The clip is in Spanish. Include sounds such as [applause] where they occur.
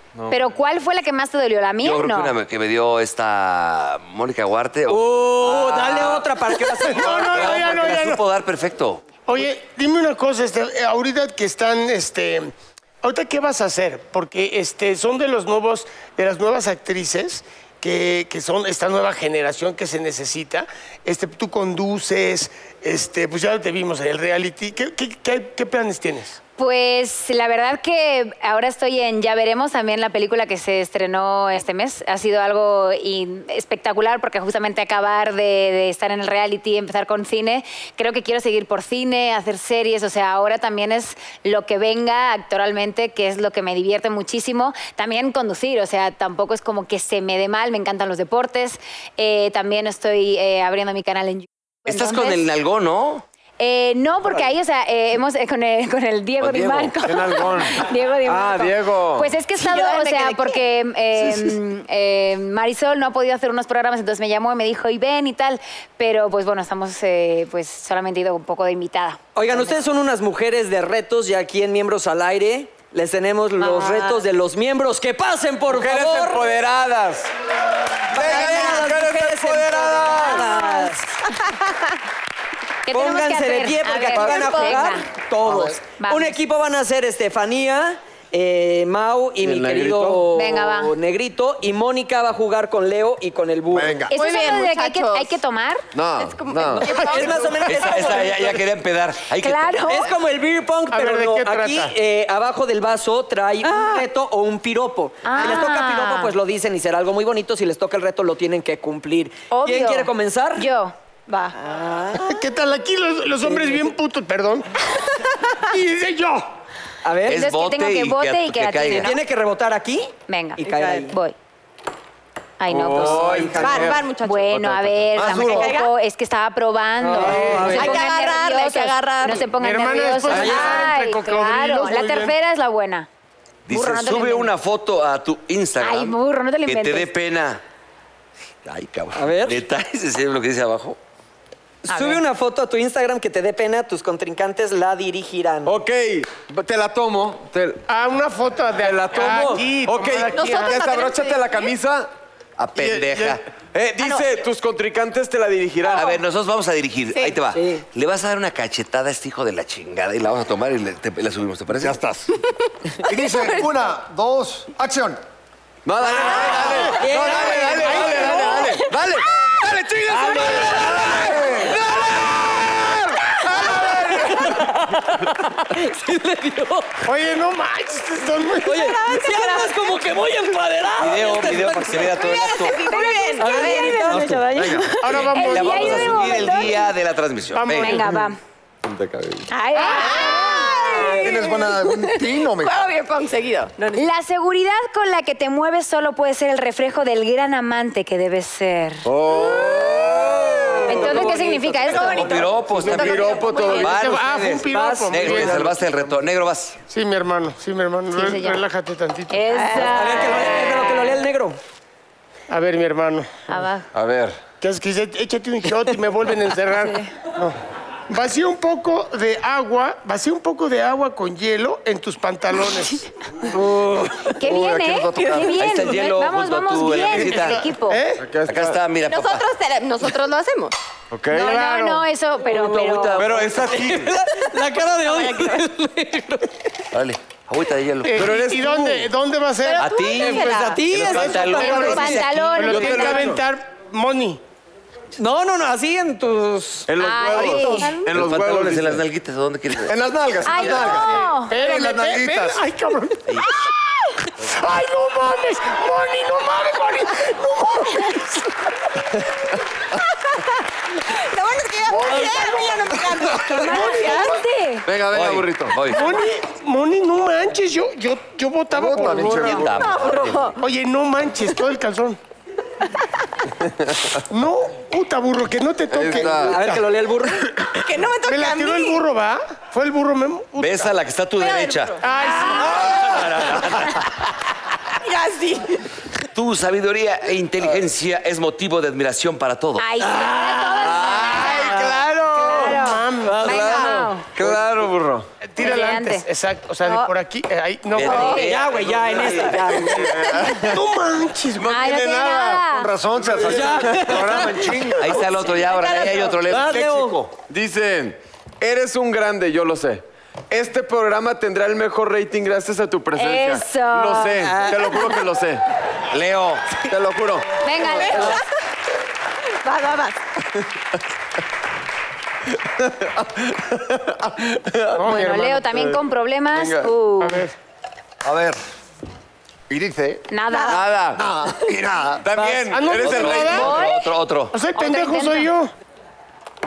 Pero ¿cuál fue la que más te dolió? ¿La mía Yo o creo no? que una me- que me dio esta Mónica Huarte. ¡Uh! Dale otra para que la Uh, No, no, no, ya no, me la ya no. supo dar perfecto. Oye, dime una cosa, este, eh, ahorita que están, este. Ahorita, ¿qué vas a hacer? Porque este, son de los nuevos, de las nuevas actrices que, que son esta nueva generación que se necesita. Este, tú conduces, este, pues ya te vimos en el reality. ¿Qué- qué- qué- qué planes tienes? Pues la verdad que ahora estoy en Ya Veremos, también la película que se estrenó este mes. Ha sido algo in- espectacular porque justamente acabar de, de estar en el reality, empezar con cine, creo que quiero seguir por cine, hacer series, o sea, ahora también es lo que venga actoralmente, que es lo que me divierte muchísimo. También conducir, o sea, tampoco es como que se me dé mal, me encantan los deportes. Eh, también estoy eh, abriendo mi canal en YouTube. Estás con Entonces- el nalgón, ¿no? eh, no, porque ahí, o sea, eh, hemos eh, con, el, [laughs] con el Diego Con Di Diego. Marco. El algón. [laughs] Diego Di Ah, Marco. Diego. Pues es que he Sí, yo estado, o me sea, quedé, porque eh, eh, Marisol no ha podido hacer unos programas, entonces me llamó y me dijo, y ven y tal. Pero pues bueno, estamos, eh, pues solamente he ido un poco de invitada. Oigan, ustedes son unas mujeres de retos y aquí en Miembros al Aire les tenemos los Ah. retos de los miembros. ¡Que pasen, por Mujeres favor! empoderadas. Vengan ¡Vengan, las mujeres empoderadas! empoderadas. ¿Qué tenemos que Pónganse de hacer? pie A porque ver, aquí van a tiempo. jugar Venga. todos. Vamos, vamos. Un equipo van a ser Estefanía, eh, Mau y, mi el querido negrito? Venga, va. negrito. Y Mónica va a jugar con Leo y con el búho. Venga. ¿Eso Muy es bien, algo de que hay que, muchachos. hay que tomar? No, Es como- [laughs] no. Es más o menos es Esa, como- esa ya, ya quería empedar. Hay que- Claro. Es como el beer pong, A pero ver, ¿de no. qué Aquí, trata? eh, abajo del vaso, trae un reto o un piropo. Si les toca Ah. piropo, pues lo dicen y será algo muy bonito. Si les toca el reto, lo tienen que cumplir. ¿Quién Obvio. quiere comenzar? Yo. Va. ¿Qué tal? Aquí los, los hombres bien putos, perdón. Y dice yo. A ver. Es Entonces, que bote tengo que y bote que- y que que la tiene, caiga. ¿no? Tiene que rebotar aquí. Venga. Y caer ahí. Voy. Ay, no, pues. Oh, Ay, Van, van, muchachos. Bueno, a Ah, ver, Más tampoco duro. es que estaba probando. No se Hay que agarrarle, pongan hay que nerviosos, agarrar. No se pongan Mi hermana nerviosos. después de llegar Ay, entre claro. cocodrilos, La muy bien. tercera es la buena. Dice, Burro, no te lo sube inventes. una foto a tu Instagram. Ay, burro, no te lo Que te inventes. dé pena. Ay, cabrón. A ver. Detalles, ¿es lo que dice abajo? A Sube ver. una foto a tu Instagram que te dé pena, tus contrincantes la dirigirán. Ok, te la tomo. Te, Ah, una foto de te la tomo. Aquí, ok, tomada aquí. Nosotros la desabróchate tenemos la camisa. A pendeja. Eh, dice, tus contrincantes te la dirigirán. A ver, nosotros vamos a dirigir. Ahí te va. Sí. Le vas a dar una cachetada a este hijo de la chingada y la vamos a tomar y le- te- la subimos, ¿te parece? Ya estás. Y [laughs] dice, una, dos, acción. No, dale, dale, dale. No, dale, dale, dale, dale, dale. Dale, dale, chingas. Dale, Sí le dio. Oye, no manches, están muy... Oye, si andas como que muy empaderado. Video, Este- video para que se vea todo el acto. Muy bien. A ver, Erika. Ahora vamos. El La día vamos y a luego, subir el ¿verdad? día de la transmisión. Vamos. Venga. Venga, va. Ay, ay. Tienes buena, buen tino, mijo. Juego bien pong seguido. No, no. La seguridad con la que te mueves solo puede ser el reflejo del gran amante que debes ser. Oh. Entonces, ¿qué significa esto? Con piropos Me toca también. piropo, todo. Van Ah, fue un ustedes. piropo, Vas, muy Negro, bien. te salvaste del reto. Negro, vas. Sí, mi hermano, sí, mi hermano. Sí, Eh. Re- señor. Relájate tantito. A ver, que lo lea, que lo- que lo lea el negro. A ver, mi hermano. Abajo. A ver. ¿Qué haces? Que dice, Échate un shot y me vuelven a encerrar. No. Vacía un poco de agua, vacía un poco de agua con hielo en tus pantalones. Qué Uy, bien, aquí ¿eh? nos va a Qué tocar. bien. Ahí está el hielo vamos, junto a vamos tu bien, llavecita. este equipo. ¿Eh? Acá está, mira, papá. Nosotros, te- nosotros lo hacemos. ¿Ok? No, no, no, eso, pero... Tú, pero- agüita, Pero es así. La cara Ah, de hoy. Órale, agüita de hielo. Eh, Pero eres ¿Y tú. dónde, dónde va a ser? A tú ti. eres Pues a ti, En los es- pantalones. en los pantalones. Lo en tiene que la- aventar Moni. No, no, no, así en tus... En los Ay. huevos. En los huevos. pantalones, en las dice. nalguitas, ¿a dónde quieres? En las nalgas. ¡Ay, no! Pero las le pe- nalguitas. pero- Ay, cabrón. Ay, no mames, Moni, no mames, Moni, no mames. Lo bueno es que yo ya Oye, ya no me ¡Qué canto. mala gente! Venga, venga, Voy, burrito. Voy. Moni, Moni, no manches, yo, yo, yo votaba Vota, por pinche Moni. burro. Oye, no manches, todo el calzón. No, puta burro, que no te toque. A ver que lo lea el burro. Que no me Me toque la a tiró el mí. burro, ¿va? ¿Fue el burro Memo? Puta. Ves a la que está a tu Pero, derecha. pero- Ay, Ah, Mira, sí. Tu sabiduría e inteligencia es motivo de admiración para todos. ¡Ay, sí! claro. Mames. Claro. Claro, burro. Tírala Adelante. antes. Exacto. O sea, de por aquí. eh, ahí, no, Ven, por ven. Ya, güey, ya, en esta, [laughs] ya. [laughs] No manches, güey. ¡Ay, no tiene nada! Con razón, se Ahora me chinga. Ahí está el otro ya, ahora ahí hay otro leo. Vas, Leo. Dicen, eres un grande, yo lo sé. Este programa tendrá el mejor rating gracias a tu presencia. Eso. Lo sé, te lo juro que lo sé. Leo. Te lo juro. Venga, Leo. Va, va, va. Bueno, Leo también con problemas. Uh, A ver. Y dice. Ah, nada. Nada. Y nada. También, Ah, no, eres el ¿otro rey. va? ¿Voy? Otro, otro. O sea, el Otro pendejo soy yo.